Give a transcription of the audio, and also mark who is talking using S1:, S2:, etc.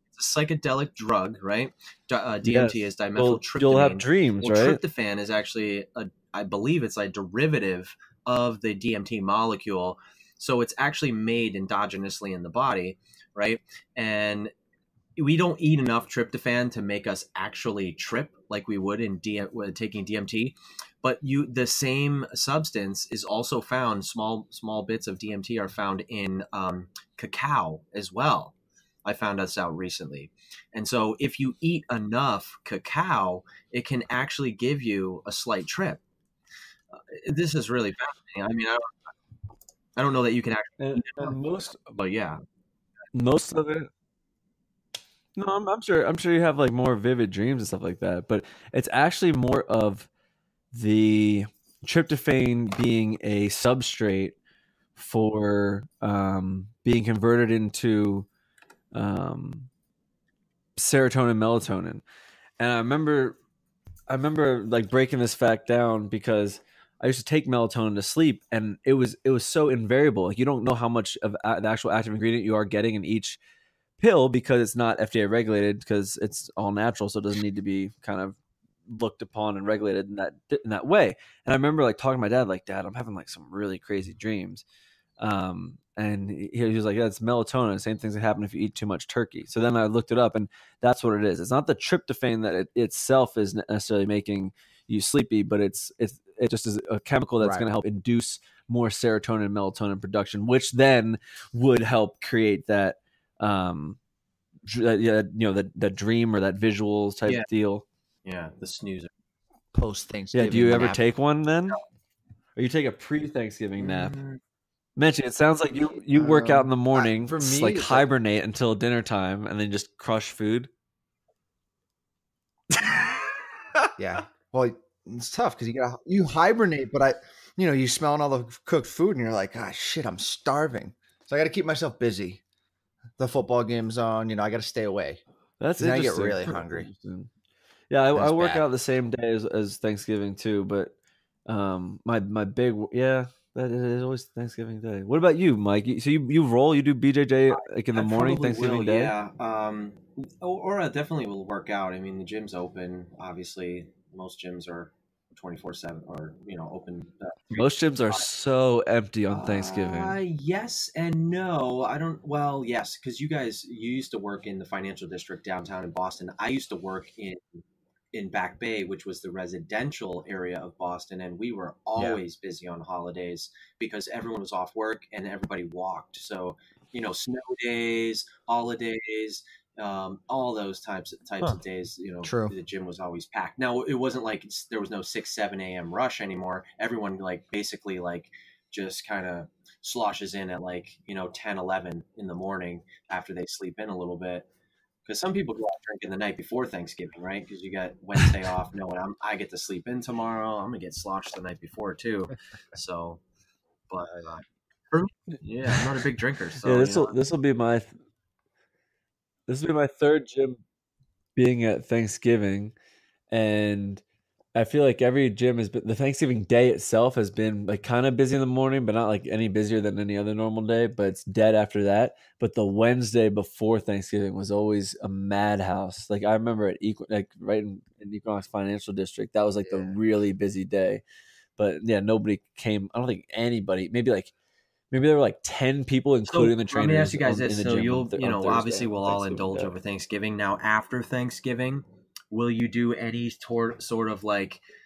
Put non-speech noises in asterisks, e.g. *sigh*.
S1: It's a psychedelic drug, right? Uh, DMT
S2: Yes.
S1: is
S2: Well,
S1: dimethyltryptamine.
S2: you'll have dreams,
S1: Well,
S2: right?
S1: tryptophan is actually, a, I believe it's a derivative of the DMT molecule. So it's actually made endogenously in the body, right? And we don't eat enough tryptophan to make us actually trip like we would in D- taking DMT. But you, the same substance is also found. Small small bits of DMT are found in um, cacao as well. I found this out recently. And so, if you eat enough cacao, it can actually give you a slight trip. Uh, this is really fascinating. I mean, I don't, I don't know that you can actually,
S2: And, and most
S1: but yeah,
S2: most of it. No, I'm, I'm sure. I'm sure you have like more vivid dreams and stuff like that. But it's actually more of the tryptophan being a substrate for um, being converted into um, serotonin, melatonin. And I remember, I remember like breaking this fact down because I used to take melatonin to sleep, and it was it was so invariable. Like you don't know how much of the actual active ingredient you are getting in each pill because it's not FDA regulated because it's all natural, so it doesn't need to be kind of looked upon and regulated in that in that way. And I remember like talking to my dad, like, Dad, I'm having like some really crazy dreams. Um, and he, he was like, Yeah, it's melatonin. Same things that happen if you eat too much turkey. So then I looked it up, and that's what it is. It's not the tryptophan that it itself is necessarily making you sleepy, but it's it's it just is a chemical that's
S3: Right.
S2: going to help induce more serotonin and melatonin production, which then would help create that um that, yeah, you know that that dream or that visual type
S1: Yeah.
S2: deal.
S1: yeah, the snoozer.
S3: Post Thanksgiving. Yeah.
S2: Do you ever
S3: nap.
S2: take one then? Or you take a pre-Thanksgiving nap?
S1: Mm,
S2: Mention it sounds like you you work out in the
S3: Um,
S2: morning,
S3: for me,
S2: like
S3: it's like-
S2: hibernate until dinner time, and then just crush food.
S3: Yeah. Well, it's tough because you got you hibernate, but I, you know, you smelling all the cooked food, and you're like, ah, shit, I'm starving. So I got to keep myself busy. The football game's on. You know, I got to stay away.
S2: That's
S3: Then I get really hungry.
S2: Yeah, I, I work
S3: bad.
S2: out the same day as, as Thanksgiving too, but um, my my big yeah, that is always Thanksgiving day. What about you, Mike? So you you roll, you do BJJ like in the
S1: I
S2: morning
S1: probably
S2: Thanksgiving
S1: will,
S2: day.
S1: Yeah, um, or, or I definitely will work out. I mean, the gym's open. Obviously, most gyms are twenty four seven, or you know, open. Uh,
S2: Most gyms are so empty on Thanksgiving.
S1: Uh, yes and no. I don't. Well, yes, because you guys you used to work in the financial district downtown in Boston. I used to work in in Back Bay, which was the residential area of Boston, and we were always busy on holidays because everyone was off work and everybody walked. So you know, snow days, holidays. Um, all those types types
S2: Huh.
S1: of days, you know,
S3: True.
S1: the gym was always packed. Now it wasn't like it's, there was no six seven a.m. rush anymore. Everyone like basically like just kind of sloshes in at like you know 10 11 in the morning after they sleep in a little bit because some people go out drinking the night before thanksgiving right because you got wednesday off knowing i'm i get to sleep in tomorrow i'm gonna get sloshed the night before too *laughs* so but uh, yeah i'm not a big drinker *laughs* so
S2: yeah, this will this will be my th- this will be my third gym being at Thanksgiving, and I feel like every gym has been the Thanksgiving day itself has been like kind of busy in the morning, but not like any busier than any other normal day. But it's dead after that. But the Wednesday before Thanksgiving was always a madhouse. Like I remember at Equ- like right in, in Equinox Financial District, that was like the really busy day. But yeah, nobody came. I don't think anybody. Maybe like maybe there were like ten people, including the trainers let
S1: me ask you guys this: so you'll,
S2: Th-
S1: you know, obviously we'll all indulge over Thanksgiving. Now, after Thanksgiving, will you do any sort of like